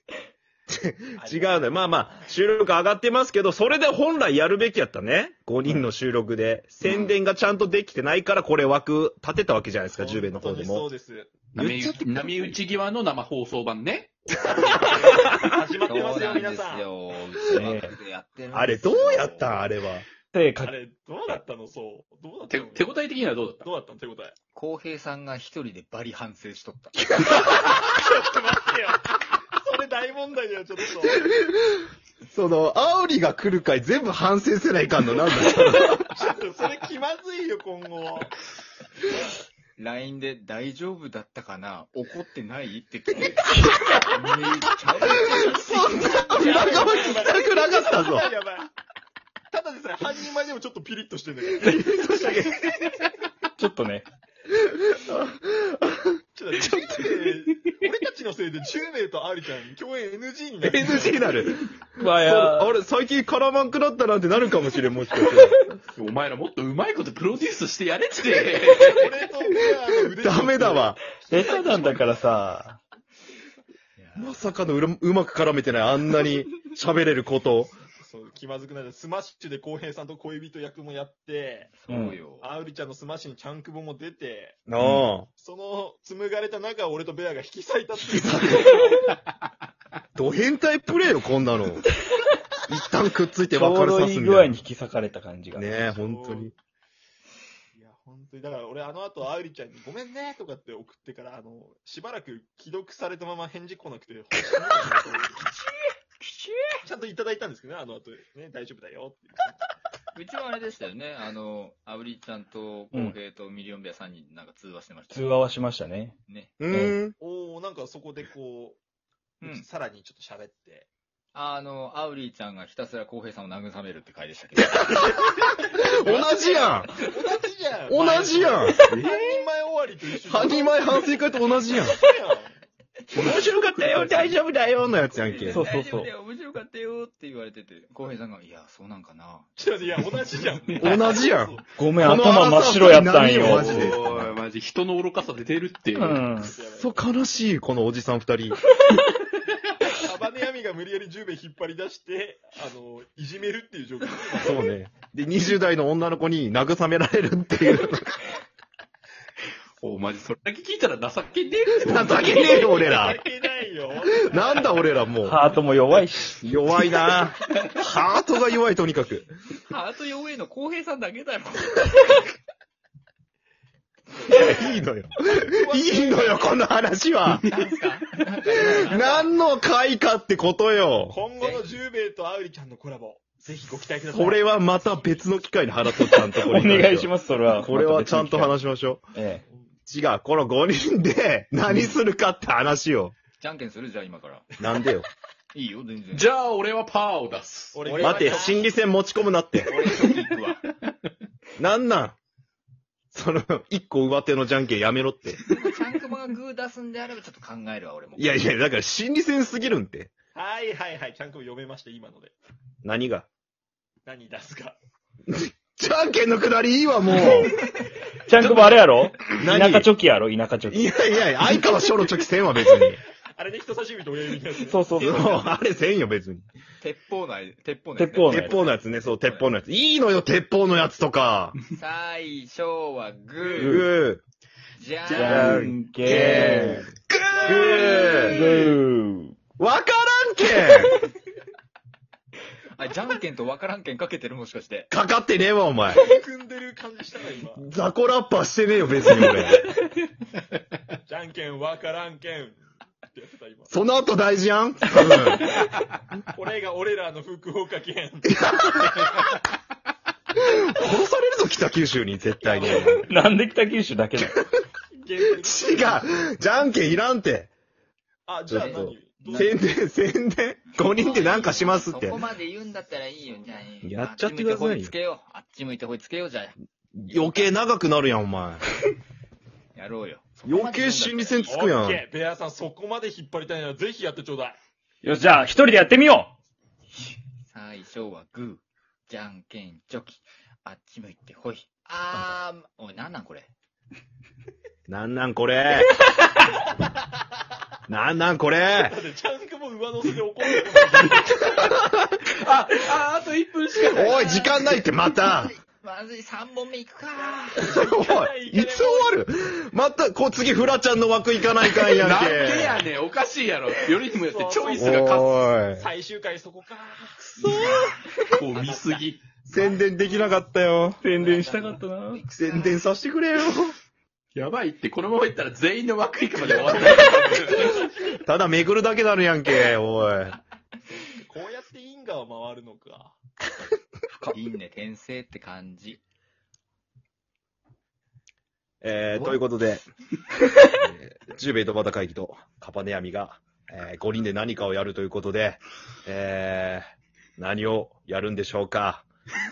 違うね。まあまあ、収録上がってますけど、それで本来やるべきやったね。5人の収録で。宣伝がちゃんとできてないから、これ枠立てたわけじゃないですか、10弁の方でそもう。です。言っちゃって波打ち際の生放送版ね。始まってますよ、皆さん。そうなんですよ。ねうちのバッグでやってるんですよあれ、どうやったんあれは。手あかれ、どうだったのそう。どうだった手の手応え的にはどうだったどうだったの手応え。浩平さんが一人でバリ反省しとった。ちょっと待ってよ。それ大問題だよ、ちょっと。その、アオリが来る回全部反省せないかんの、なんだ ちょっとそれ気まずいよ、今後。 LINE で大丈夫だったかな怒ってないって来て。めっちゃそんな裏側聞きたくなかったぞ。やばい。ただでさえ、半人前でもちょっとピリッとしてんだから。ちょっとね。ちょっと待って、俺たちのせいで10名とアリちゃん、共演 NG になる。 NG になる。まあそうあれ、最近絡まんくなったなんてなるかもしれん、もしかしたら。お前らもっとうまいことプロデュースしてやれって。俺とペアの腕ダメだ。わ。下手なんだからさ。まさかのうらうまく絡めてない、あんなに喋れること。そう、気まずくなる。スマッシュで浩平さんと恋人役もやって、そうよ。アウリちゃんのスマッシュにチャンクボも出て、なあ、その紡がれた中、俺とベアが引き裂いたっていう。ド変態プレイよ、こんなの。一旦くっついてちょ別れうどさいいすん具合だよ。にね引き裂かれた感じが。え、本当に。いや、本当に。だから俺、あの後、アウリちゃんに、ごめんねとかって送ってから、あの、しばらく既読されたまま返事来な くて、本当に申し訳ないと思ってちゃんといただいたんですけどね、あの後、ね、大丈夫だよって。うちはあれでしたよね。あの、アブリちゃんと浩平とミリオンベア3人でなんか通話してました通よ話はしましたね。ね。うーん。おー、なんかそこでこう、うんさらにちょっと喋って。あの、アウリーちゃんがひたすら浩平さんを慰めるって回でしたけど。同じやん同じじゃん同じやん半人前終わりと一緒半人前反省会と同じやんじゃん面白かったよ大丈夫だよのやつやんけ。そうそうそう大丈夫だよ、面白かったよって言われてて、浩平さんが、いや、そうなんかな。ちょっといや、同じじゃん。 同じやんそうごめん、この頭真っ白やったん争い何よよマ。ジでおいマジ、人の愚かさ出てるって。うん。やばいそう悲しい、このおじさん二人。アバネヤミが無理やり10名引っ張り出して、あの、いじめるっていう状況。そうね。で、20代の女の子に慰められるっていう。おマジ、それだけ聞いたら情けねえ情けねえよ、俺ら関。係ないよ。なんだ、俺らもう。ハートも弱いし。弱いなハートが弱い、とにかく。ハート弱いの浩平さんだけだろ。いやいいのよ。いいのよ、この話は。なんすか何の回かってことよ。今後の10名とアウリちゃんのコラボ、ぜひご期待ください。これはまた別の機会に原田さんとおこれ願いしまます、そ れは。これはちゃんと話しましょええ。う。違う、この5人で何するかって話よ。じゃんけんするじゃあ今から。なんでよ。いいよ、全然。じゃあ、俺はパーを出す。俺 待て、心理戦持ち込むなって。俺、初期行くわ。なんなんその、一個上手のじゃんけんやめろって。ちゃんくまがグー出すんであればちょっと考えるわ、俺も。いやいや、だから心理戦すぎるんって。はいはいはい、ちゃんと読めました、今ので。何が。何出すか。じゃんけんのくだりいいわ、もう。ちゃんくもあれやろ 何田舎チョキやろ田舎チョいキ。やいやいや、相川しょろちょきせんわ、別に。あれで人差し指と親指のやつね。そうそう そうそう。あれせんよ、別に。鉄砲内、鉄砲内。鉄砲のや鉄砲のやつね、そう、鉄砲のやつ。いいのよ、鉄砲のやつとか。最初はググー、じゃじゃんんけー。グん。ー。グー。わかけんあ、じゃんけんとわからんけんかけてるもしかして。かかってねえわ、お前。組んでる感じしたな、今。雑魚ラッパーしてねえよ、別に俺。じゃんけんわからんけん。ってやって た、今。その後大事やん多分。これが俺らの福 岡県。殺されるぞ、北九州に、絶対に。違なんで北九州だけだよ。限定うじゃんけんいらんて。あ、じゃあちょっと何どう宣伝、宣伝。5人でなんかしますっそてこ。まで言うんだったらいいよ、じゃあいいやっちゃってくださいよあっち向いてほいつけよう。あっち向いてほいつけよう、じゃあ。余計長くなるやん、お前。やろうよ。余計心理戦つくやオッん。ケーベアさん、そこまで引っ張りたいならぜひやってちょうだい。よし、じゃあ、一人でやってみよ最初はグー、じゃんけんチョキ、あっち向いてほい。あーん、おい、なんなんこれ。なんなんこ れ。なんなんこれだ。って、ジャンクも上乗せで怒る。 あ、あ、あと1分しかない。おい、時間ないって、また。まずい、3本目いくか。おい、いつ終わるまた、こう次、フラちゃんの枠行かないかんやんなんでやけ。ねん、おかしいやろ。よりにもよってチョイスが勝つ。おい。最終回そこか。こう見すぎ。宣伝できなかったよ。う。宣伝したかったな。宣伝させてくれよ。やばいって、このままいったら全員の枠いくまで終わんない。ただめくるだけなるやんけ、おい。こうやって因果は回るのか。いいね、転生って感じ。えー、ということで、えー、ジュベイドバタ会議とカパネアミが、えー、5人で何かをやるということで、えー、何をやるんでしょう か。